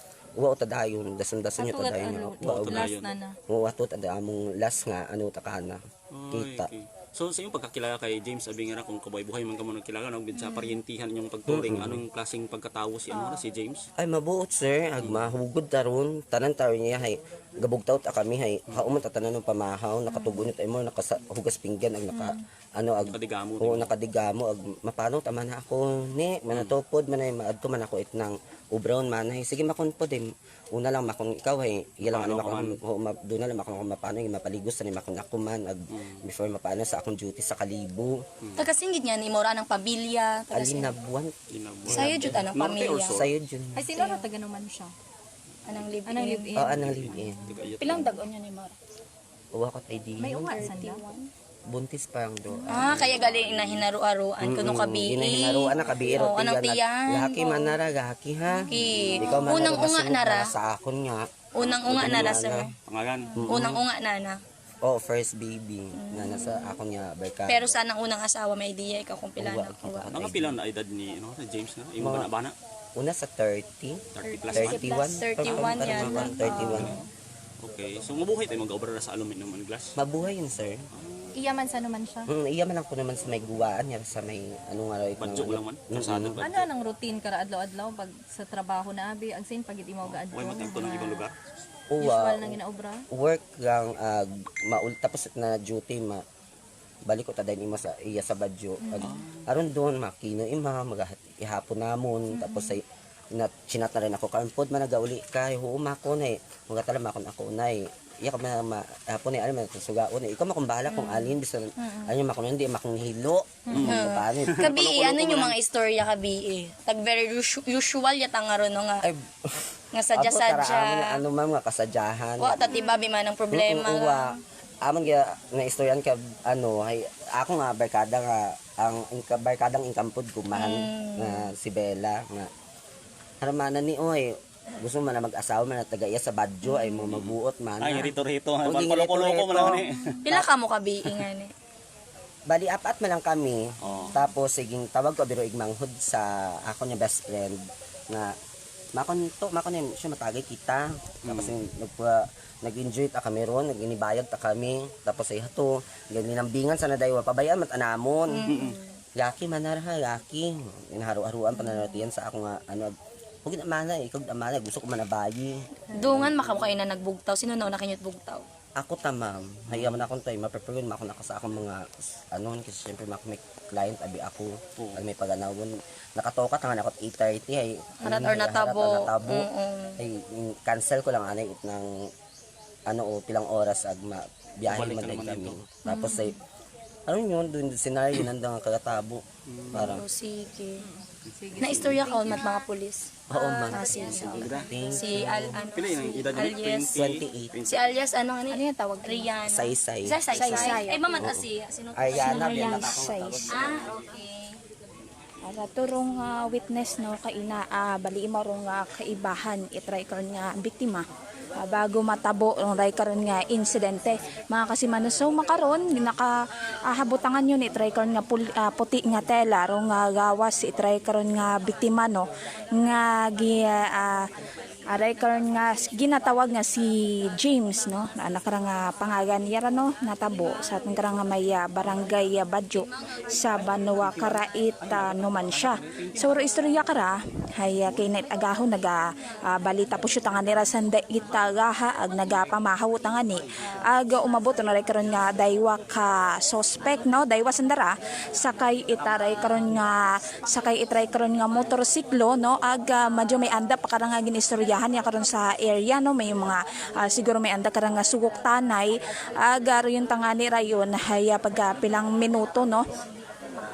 Uwa ta dayon, dasun-dasun yung Katulad dayon. ano, Uwa last na na. Uwa to ta among last nga ano ta kana. Kita. Okay. So sa iyong pagkakilala kay James Abingara kung kaboy buhay man ka mo nagkilala no sa paryentihan yung pagturing anong klaseng pagkatawo si ano na si James? Ay mabuot sir, ag mahugod taron, tanan taron niya hay gabugtaw ta kami hay hauman ta tanan ng pamahaw, nakatugunit ay mo nakahugas pinggan ag naka ano ag Kadigamo. Oo, nakadigamo ag mapano tama na ako ni manatupod man ay maadto man ako itnang ubron man ay sige makon po din una lang makon ikaw ay iya lang ano makon ho ma, doon na lang makon ako mapano yung mapaligos na ni makon ako man ag before mapano sa akong duty sa kalibo Tagasinggit niya ni Mora ng pabilya. alin na buwan Inabuhay. Sayo jud anang pamilya. Sayo jud Ay, sino na taga naman siya? Anang live Anang live-in? oh anang live-in Tigayat. Pilang dagon niya ni Mar? uwa ko idea May unga sanda. Buntis parang do Ah, kaya galing na hinaru-aruan kuno kabi. Ginahinaruan na kabiro Oo, anang tiyan. Gahaki man nara, gahaki ha. Okay. Ikaw man Unang nara, unga nara. Sa akon nga. Unang unga na na sir. Pangalan. Unang unga na na. Oh, first baby na nasa akon nga barkada. Pero sa nang unang asawa may idea ikaw kung pila na. Kita. Mga pila na edad ni na James na? Imo Mga- bana bana Una sa 30, 30 plus 31. 31 yan. 31. Okay. So mabuhay tayo mag-obra sa aluminum and glass. Mabuhay yun, sir. Iyaman sa naman siya. Mm, iya man ako naman sa may guwaan niya sa may ano nga rin. Badyo lang man. Kasada ba? Ano anang routine kara adlaw-adlaw pag sa trabaho na abi? Ang sin pagit imaw ga adlaw. Huwag matagto ng ibang lugar. Usual Uwa, na ginaobra. work lang ag maul tapos na duty ma balik ko taday ima sa iya sa badyo Ag, aron doon makino ima magahat ihapon namon tapos say na chinat na rin ako. Karon pod man nagauli. Kay huuma ko na mga tala makon ako na iya ka ma, ma hapon ni alam mo sugaon eh. Ikaw makumbala kung alin bisan ano makon hindi makong hilo. Kabi, ano yung mga istorya kabi Tag very usu- usual yata nga ron no, nga. ay Nga na sadya-sadya. ano ma'am nga kasadyahan. Wa, tati babi man ang problema. Mm, uwa. Amon nga na istoryan ka ano hay ako nga barkada nga ang barkadang inkampod ko man nga si Bella nga haramanan ni oy gusto man na mag-asawa man na tagaya sa badyo ay mo magbuot man Ay, na. yung Paloko-loko mo rito-rito. lang eh. Pila ka mo kabi nga ni. Bali apat man lang kami. Oo. Tapos siging tawag ko biro igmanghod sa ako niya best friend nga makon to makon niya siya matagay kita. Tapos yung nagpa nag-enjoy ta kami ron, naginibayad ta kami. Tapos ay hato, gininambingan sa nadaywa pabayaan mat anamon. Yaki manar ha, yaki. Inharu-haruan pa na natin sa ako nga ano Huwag na mana, ikaw na mana, gusto ko manabayi. Dungan makabukay na nagbugtaw. Sino na una kanyot bugtaw? Ako tamam, hayaman akong tayo, mapreparin ako na sa akong mga, ano, kasi siyempre mak may client, abi ako, pag may paganawon, nakatoka tangan ako at 8.30, ay, Harat or harat natabo. or natabo, Mm-mm. ay, cancel ko lang, anay, it ng, ano, o, pilang oras, ag, ma, biyahe man kami. Tapos, ay, ano yun, doon, scenario, nandang ang kagatabo, parang, Oh, sige. Na istorya ka mat mga pulis. oo man, Ah, sige. Thank Si Al an, Pila yun ang edad niya? Alias. 28. Si alias ano ano Ano yung tawag? Rihanna. Say-say. Say say. Say-say. Ay mamat asi. Sino? Ariana, Sino biyan yan? na ako. Size. Ah, okay. Ara turong ah, witness no kaina uh, bali mo rong ah, kaibahan itry karon nga biktima Ah, bago matabo ang ray karon nga insidente. Mga kasimanos so makaron naka ahabutangan yun itry karon nga pul- ah, puti nga tela rong nga gawas itry karon nga biktima no? Nga gi ah, Aray karon nga ginatawag nga si James no? Na nakarang nga pangagan niya ra, no? Natabo sa atong karang nga may ah, barangay ah, Badyo sa Banwa Karait uh, numan siya. So ro istorya kara hay uh, kay net agahon naga ah, balita po siya tangan nira sanda itagaha ag nagapamahaw tangan ni. Ag umabot na ray karon nga daywa ka suspect no? Daywa sandara sakay itaray karon nga sakay itray karon nga motorsiklo no? Ag ah, medyo may anda pa karang nga ginistoryahan niya karon sa area no? May mga ah, siguro may anda karang sugok tanay. Ag aro yung tangani rayon hay ah, pagka pilang minuto no